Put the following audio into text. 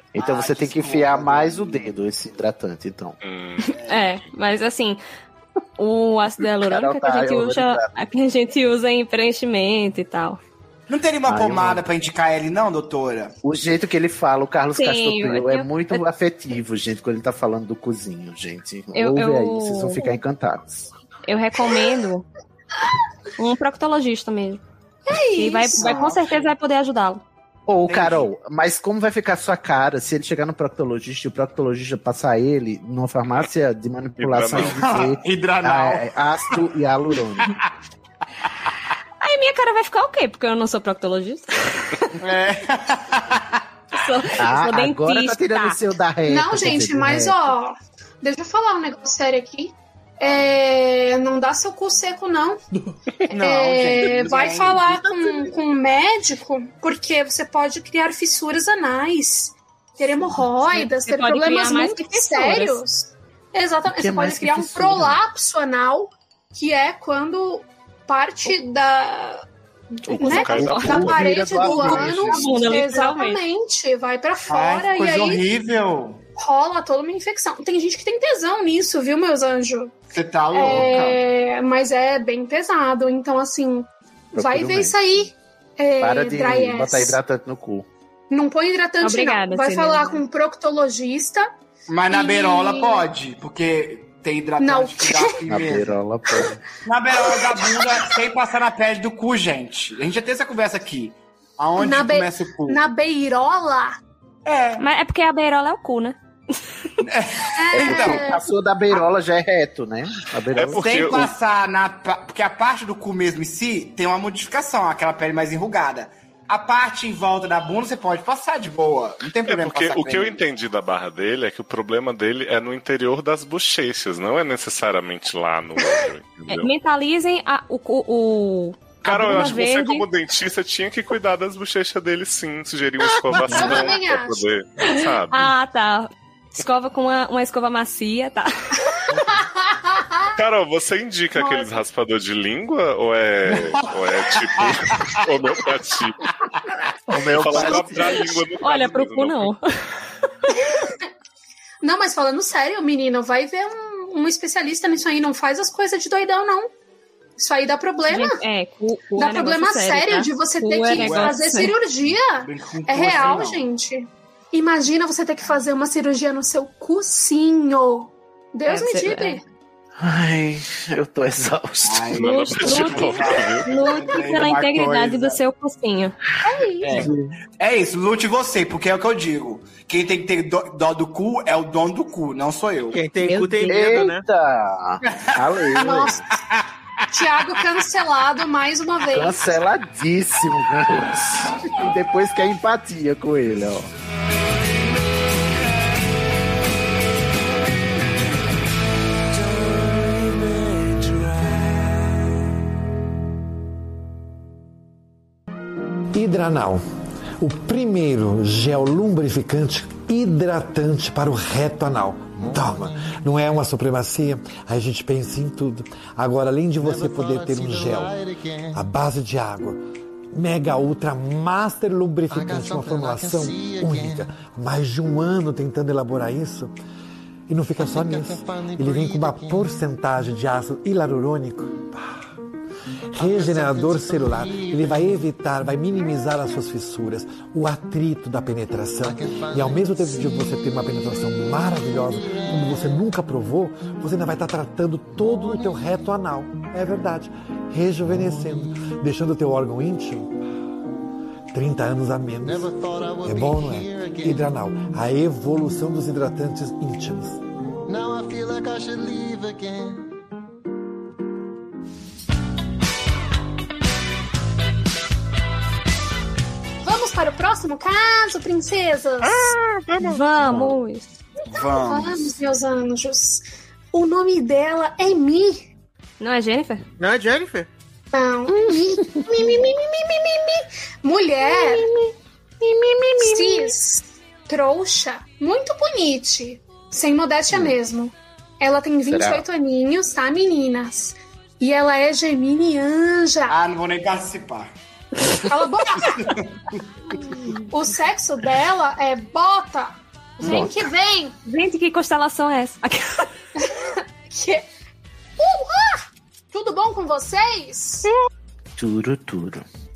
Então você tem que enfiar mais o dedo, esse hidratante, então. É, mas assim, o ácido hialurônico é que a gente Carol tá usa, é que a gente usa em preenchimento e tal. Não teria uma Ai, pomada pra indicar ele, não, doutora? O jeito que ele fala, o Carlos Sim, Castro eu- é eu- muito afetivo, gente, quando ele tá falando do cozinho, gente. Eu- Ouve eu- aí, vocês vão ficar encantados. Eu recomendo um proctologista mesmo. É E vai, isso. vai- com certeza vai poder ajudá-lo. Ô, Carol, mas como vai ficar sua cara se ele chegar no proctologista e o proctologista passar ele numa farmácia de manipulação e Hidranal. dizer ah, é, ácido e hialurônico? Aí minha cara vai ficar ok, porque eu não sou proctologista. Eu sou, eu Ah, sou dentista. agora tá tirando o seu da reta. Não, gente, quer dizer, mas né? ó, deixa eu falar um negócio sério aqui. É, não dá seu cu seco, não. Não, É, gente, não vai é. falar com, com um médico, porque você pode criar fissuras anais, ter hemorroidas, Você ter pode problemas criar mais muito que fissuras. sérios. Exatamente. Ter Você mais pode que criar um fissura. prolapso anal, que é quando parte da. O cu Né? cai da Da bunda. parede do Vira do avesso, gente. ânus, exatamente, vai pra fora Ai, e coisa aí horrível. rola toda uma infecção. Tem gente que tem tesão nisso, viu, meus anjos? Você tá louca. É, mas é bem pesado. Então, assim, Procure vai ver um médico. isso aí. É, Para de dry ass. botar hidratante no cu. Não põe hidratante, Obrigada, não. Vai Celina. falar com um proctologista. Mas na E- berola pode, porque tem hidratante Não. que dá assim Na mesmo. beirola, pô. Na berola da bunda, sem passar na pele do cu, gente. A gente já teve essa conversa aqui. Aonde Na be- começa o cu? Na beirola. É. Mas é porque a beirola é o cu, né? Então, passou da beirola já é reto, né? A É beirola Sem passar na. pa- Porque a parte do cu mesmo em si tem uma modificação, aquela pele mais enrugada. A parte em volta da bunda você pode passar de boa. Não tem É problema porque passar o que eu creme. entendi da barra dele é que o problema dele é no interior das bochechas, não é necessariamente lá no olho, É, entendeu? mentalizem a, o, cu- o, a Carol, eu bunda acho que você, verde. como dentista, tinha que cuidar das bochechas dele sim, sugerir uma escovação Eu também pra acho. poder, sabe? Ah, tá. Escova com uma, uma escova macia, tá? Carol, você indica Nossa. aqueles raspador de língua ou é, ou é tipo homeopatia? Falar pra, pra língua no Olha, pro cu não. Não, mas falando sério, menino, vai ver um, um especialista nisso aí. Não faz as coisas de doidão, não. Isso aí dá problema. Gente, é, cu, cu Dá é problema negócio sério, tá? de você Cu ter é que negócio fazer sério. cirurgia. cu É assim, real, não. gente. Imagina você ter que fazer uma cirurgia no seu cucinho. Deus É, me você- livre. Ai, eu tô exausto. Ai, é Lute, lute pela Uma integridade coisa. do seu cocinho. É isso. É. É isso, lute você, porque é o que eu digo. Quem tem que ter dó, dó do cu é o dono do cu, não sou eu. Quem tem cu tem dedo, né? É. Valeu. Nossa. Tiago cancelado mais uma vez. Canceladíssimo, Carlos. E depois quer empatia com ele, ó. Hidranal, o primeiro gel lubrificante hidratante para o reto anal. Toma! Não é uma supremacia? Aí a gente pensa em tudo. Agora, além de você poder ter um gel à base de água, mega ultra master lubrificante, uma formulação única, mais de um ano tentando elaborar isso, e não fica só nisso. Ele vem com uma porcentagem de ácido hilarurônico regenerador celular. Ele vai evitar, vai minimizar as suas fissuras, o atrito da penetração. E ao mesmo tempo de você ter uma penetração maravilhosa, como você nunca provou, você ainda vai estar tratando todo o teu reto anal. É verdade. Rejuvenescendo, deixando o teu órgão íntimo 30 anos a menos. É bom, não é? Hidranal, a evolução dos hidratantes íntimos. Now I feel like I should leave again. Vamos para o próximo caso, princesas? Ah, Vamos! Vamos. Vamos, meus anjos. O nome dela é Mi. Não é Jennifer? Hum. Não é Jennifer? Não. Mi, mi, mi, mi, mi, mi, mi, mi. Mulher. Cis. Trouxa. Muito bonite. Sem modéstia Hum. mesmo. Ela tem 28 aninhos, tá, meninas? E ela é Gemini Anja. Ah, não vou nem participar. Cala a boca. o sexo dela é bota. Vem Bota. que vem. Gente, que constelação é essa? Que- Uhá! Tudo bom com vocês? Hum. Turo, turo.